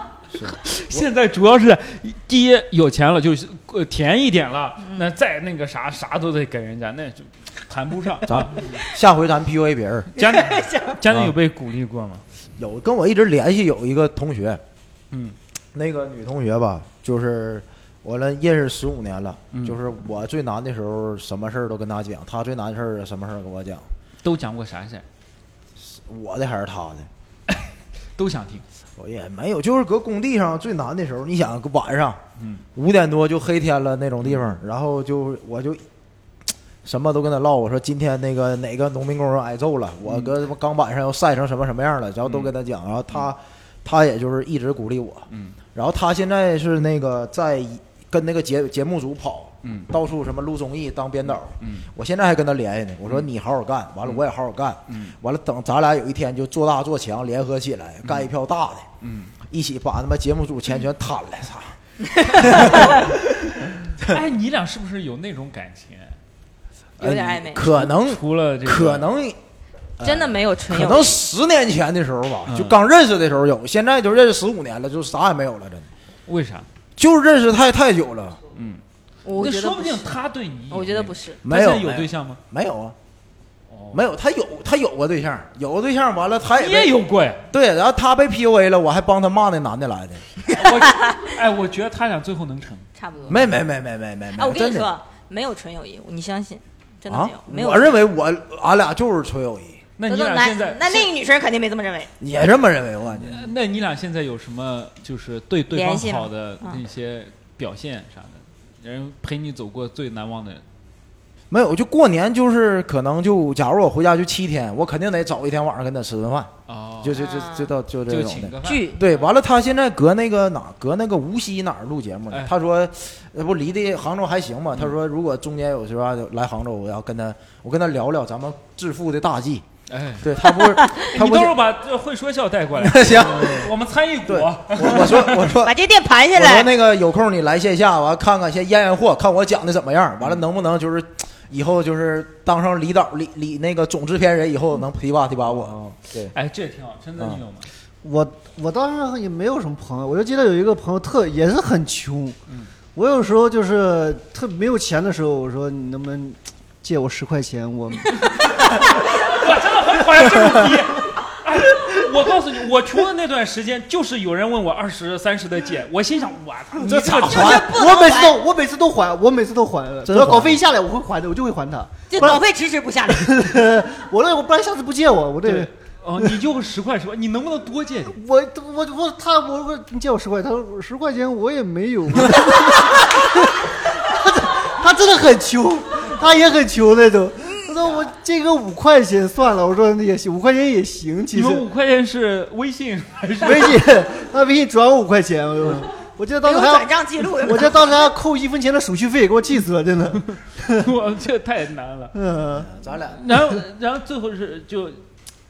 现在主要是第一有钱了，就是呃甜一点了，嗯那再那个啥啥都得给人家，那就谈不上。啊咱下回咱 PUA 别人。 啊家 家嗯长有被鼓励过吗？有跟我一直联系有一个同学，嗯，那个 女同学吧，就是我们认识十五年了，嗯就是我最难的时候什么事儿都跟她讲，她最难的事儿什么事儿跟我讲，都讲过啥事儿？我的还是她的。 都想听。我也没有，就是搁工地上最难的时候，你想晚上嗯五点多就黑天了那种地方，然后就我就什么都跟他唠，我说今天那个哪个农民工挨揍了，我嗯搁什么钢板上要晒成什么什么样了，然后都跟他讲，然后他他也就是一直鼓励我，嗯然后他现在是那个在跟那个节节目组跑，嗯到处什么录综艺当编导，嗯我现在还跟他联系呢，我说你好好干，完了我也好好干，嗯完了等咱俩有一天就做大做强，联合起来干一票大的，嗯，一起把他妈节目组钱全摊了，操！哎，你俩是不是有那种感情？嗯有点暧昧呃可能除了这个，可能 呃真的没有纯可友能谊，十年前的时候吧嗯，就刚认识的时候有，现在就认识十五年了，就啥也没有了，真的，为啥？就是认识太太久了，嗯，我那觉得说不不定是，他对你，我觉得不。是。他没现有在有没对象吗？没有啊，哦，没有，他有他有个对象，有个对象，完了他也你被也有过呀。对，然后他被 PUA 了，我还帮他骂那男的来的，我 哎，我觉得他俩最后能成。差不多。没没没没没没嗯啊，我没，跟真你的说，没有纯友谊，你相信，真的啊没有，没，有。我认为我俺俩就是纯友谊，那那你俩现在那另一个女生肯定没这么认为。你也这么认为，我感觉。嗯那你俩现在有什么就是对对方联系吗好的嗯那些表现啥的？人陪你走过最难忘的人，没有，就过年就是可能就，假如我回家就七天，我肯定得找一天晚上跟他吃顿饭，哦，就就就啊就到就这就种请的。个饭。剧对，完了，他现在搁那个哪，搁那个无锡哪儿录节目哎嗯呢？他说，呃不离的杭州还行吧？他说，如果中间有时候啊来杭州，我要跟他，我跟他聊聊咱们致富的大计。哎，对他 不是，他你不是到时候把这会说笑带过来， 行，我们参与对，股。我我说我说把这店盘下我说来，那个有空你来线下，完了看看先验验货，看我讲的怎么样，嗯完了能不能就是以后就是当上李导李李那个总制片人以后能提拔提拔我？对，哎，这挺好。真的嗯你有吗？我我当时也没有什么朋友，我就记得有一个朋友特也是很穷，嗯我有时候就是特没有钱的时候，我说你能不能借我十块钱？ 我嗯我真的很讨厌这种逼。哎，我告诉你，我穷的那段时间，就是有人问我二十三十的借，我心想，我操，你这咋个还？我每次都我每次都还，我每次都还了，只真要还稿费一下来，我会还的，我就会还他。这稿费迟迟不 下来。 我那我不然下次不借我，我这对，哦，你就十块十块，你能不能多借点？ 我我我他我我你借我十块，他说十块钱我也没有， 他真的很穷，他也很穷那种。他说我借个五块钱算了，我说那也行，五块钱也行，你其实们五块钱是微信还是？微信他微信转我五块钱，我就我记得当没时有还要转账记录，我记得当时还要扣一分钱的手续费，给我气死了，真的。 我这太难了。嗯，咱俩然后，然后最后是就，